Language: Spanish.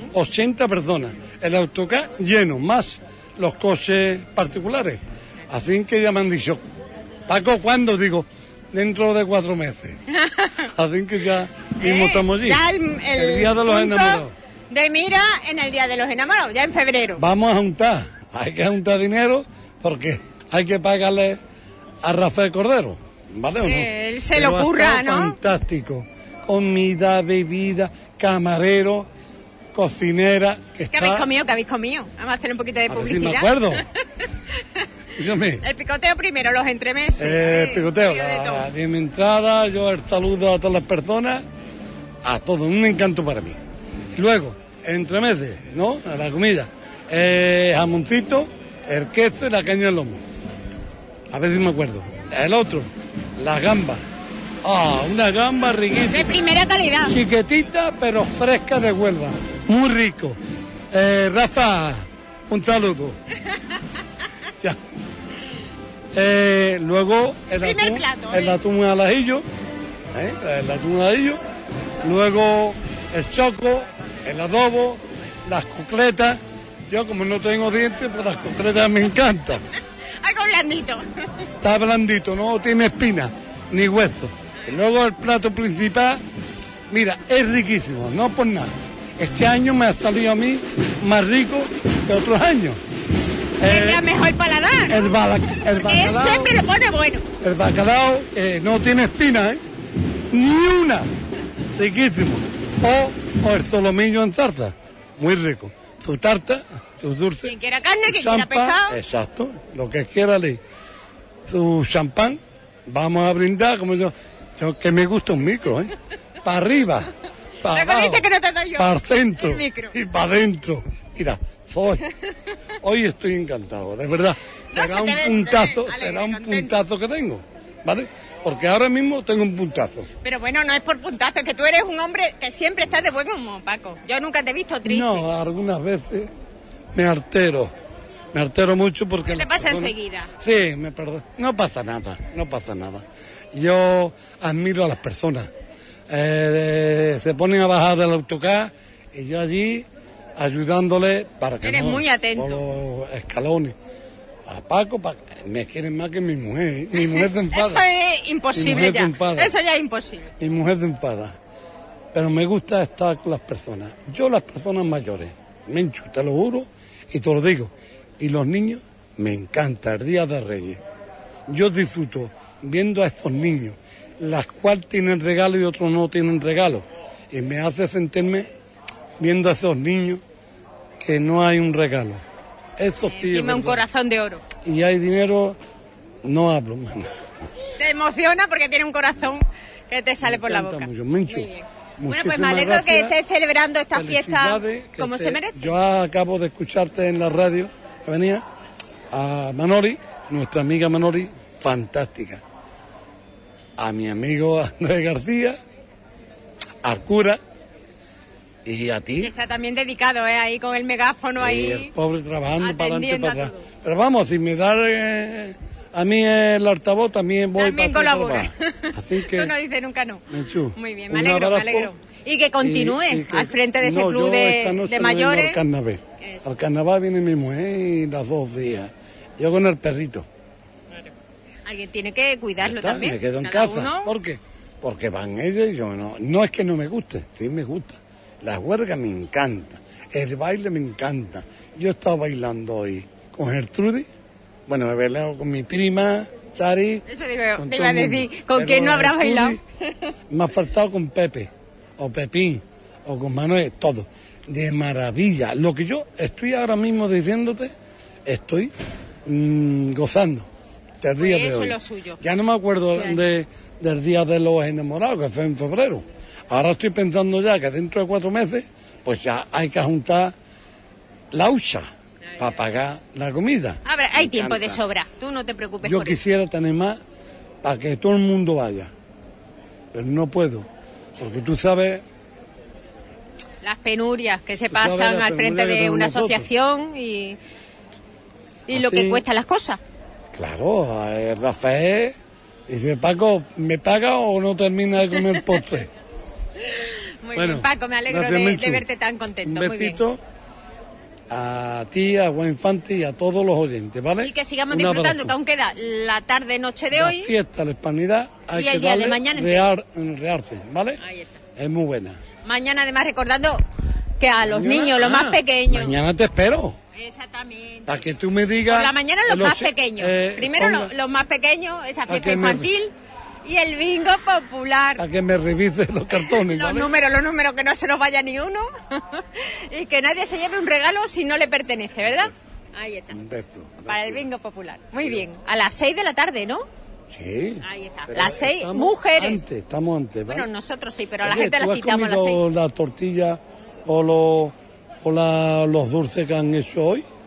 80 personas. El autocar lleno, más los coches particulares. Así que ya me han dicho, Paco, ¿cuándo? Digo, dentro de cuatro meses. Así que ya mismo Eh, estamos allí. Ya el, el día de los enamorados. De mira en el día de los enamorados, ya en febrero. Vamos a juntar, hay que juntar dinero porque hay que pagarle a Rafael Cordero, ¿vale o no? Él se Pero lo curra, ¿no? Fantástico. Comida, bebida, camarero, cocinera, que ¿Qué habéis está... comido? ¿Qué habéis comido? Vamos a hacer un poquito de A publicidad. me acuerdo. Dígame. El picoteo primero, los entremeses. Eh, Sí, picoteo, la, mi entrada, yo el saludo a todas las personas, a todos, un encanto para mí. Luego, entre meses, ¿no? A la comida, eh, jamoncito, el queso y la caña de lomo. A ver si me acuerdo. El otro, la gamba. Ah, una gamba riquísima. De primera calidad. Chiquitita, pero fresca de Huelva. Muy rico. Eh, Rafa, un saludo. Ya. Eh, luego el Primer atún, plato, el ¿eh? atún al ajillo. El atún al ajillo. Luego el choco, el adobo, las cocletas. Yo como no tengo dientes, pues las cocletas me encantan. Algo blandito. Está blandito, no tiene espina ni hueso. Y luego el plato principal, mira, es riquísimo, no por nada. Este año me ha salido a mí más rico que otros años. Tendrá mejor paladar. El, bala- el Él bacalao, siempre lo pone bueno. el bacalao eh, no tiene espina, ¿eh? Ni una. Riquísimo. O, o el solomillo en tarta, muy rico. Su tarta, su dulce. Quien quiera carne, quien quiera pescado. Exacto, lo que quiera ley. Su champán, vamos a brindar como yo, yo que me gusta un micro, ¿eh? Para arriba. Luego dice que no te doy yo para centro y para adentro. Mira, hoy, hoy estoy encantado, de verdad. No, será se un puntazo, ve, alegre, será un contento. puntazo que tengo, ¿vale? Porque ahora mismo tengo un puntazo. Pero bueno, no es por puntazo, es que tú eres un hombre que siempre estás de buen humor, Paco. Yo nunca te he visto triste. No, algunas veces me altero. Me altero mucho porque... Se te pasa personas- enseguida. Sí, me perdón. No pasa nada, no pasa nada. Yo admiro a las personas. Eh, se ponen a bajar del autocar y yo allí ayudándole para que Eres no... muy atento. Por los escalones. A Paco, pa- me quieren más que mi mujer. ¿eh? Mi mujer se enfada. Eso es imposible ya. Eso ya es imposible. Mi mujer se enfada. Pero me gusta estar con las personas. Yo las personas mayores, Menchu, te lo juro y te lo digo. Y los niños, me encanta el Día de Reyes. Yo disfruto viendo a estos niños, las cuales tienen regalo y otros no tienen regalo. Y me hace sentirme viendo a esos niños que no hay un regalo. Estos es Dime un verdad. corazón de oro. Y hay dinero, no hablo más. Te emociona porque tiene un corazón que te sale por la boca. mucho. Menchu, Muy bien. Bueno, pues me alegro que estés celebrando esta fiesta como te- se merece. Yo acabo de escucharte en la radio que venía a Manoli, nuestra amiga Manoli, fantástica. A mi amigo Andrés García, al cura y a ti. está también dedicado, ¿eh? Ahí con el megáfono Y el ahí. pobre trabajando para adelante para atrás. Pero vamos, si me da eh, a mí el altavoz, también voy También para colabora. Así que, Tú no dices nunca no. Muy bien, me alegro, me alegro. Y que continúe y- y que- al frente de ese No, club de, mayores. Al carnaval. Al carnaval viene mi mujer y las dos días. Yo con el perrito. Alguien tiene que cuidarlo Está, también. me quedo en casa. uno- ¿Por qué? Porque van ellos y yo no. No es que no me guste, sí me gusta. La huelga me encanta. El baile me encanta. Yo he estado bailando hoy con Gertrudis. Bueno, me he bailado con mi prima, Chari. Eso digo yo, te iba a decir, ¿con quién no habrás bailado? Me ha faltado con Pepe, o Pepín, o con Manuel, todo. De maravilla. Lo que yo estoy ahora mismo diciéndote, estoy mm, gozando Pues de eso es lo suyo. Ya no me acuerdo de, del día de los enamorados, que fue en febrero. Ahora estoy pensando ya que dentro de cuatro meses, pues ya hay que juntar la hucha para pagar la comida. A ver, hay tiempo de sobra. Tú no te preocupes Yo por eso. quisiera tener más para que todo el mundo vaya, pero no puedo, porque tú sabes, Las penurias que se pasan al frente de una nosotros. asociación y, y lo que cuestan las cosas. Claro, eh, Rafael dice, Paco, ¿me paga o no termina de comer postre? Muy Bueno, bien, Paco, me alegro de, verte tan contento. Un Muy bien. besito a ti, a Juan Infante y a todos los oyentes, ¿vale? Y que sigamos disfrutando, que aún queda la tarde-noche de La hoy. fiesta, la hispanidad, hay Y que el día de mañana ¿vale? Ahí está. Es muy buena. Mañana, además, recordando que a los Mañana- niños, los más ah, pequeños. Mañana te espero, Exactamente. para que tú me digas... Por la mañana los más pequeños. eh, Primero los más pequeños, esa fiesta me- infantil y el bingo popular. Para que me revises los cartones, Los ¿vale? números, los números, que no se nos vaya ni uno. y que nadie se lleve un regalo si no le pertenece, ¿verdad? Ahí está. Un beso. Para el bingo popular. Muy bien. A las 6 de la tarde, ¿no? Sí. Ahí está. Las 6, estamos mujeres. Antes, estamos antes, ¿vale? Bueno, nosotros sí, pero a la Oye, gente ¿tú las quitamos a las 6. comido la tortilla o, los o la- los dulces que han hecho hoy?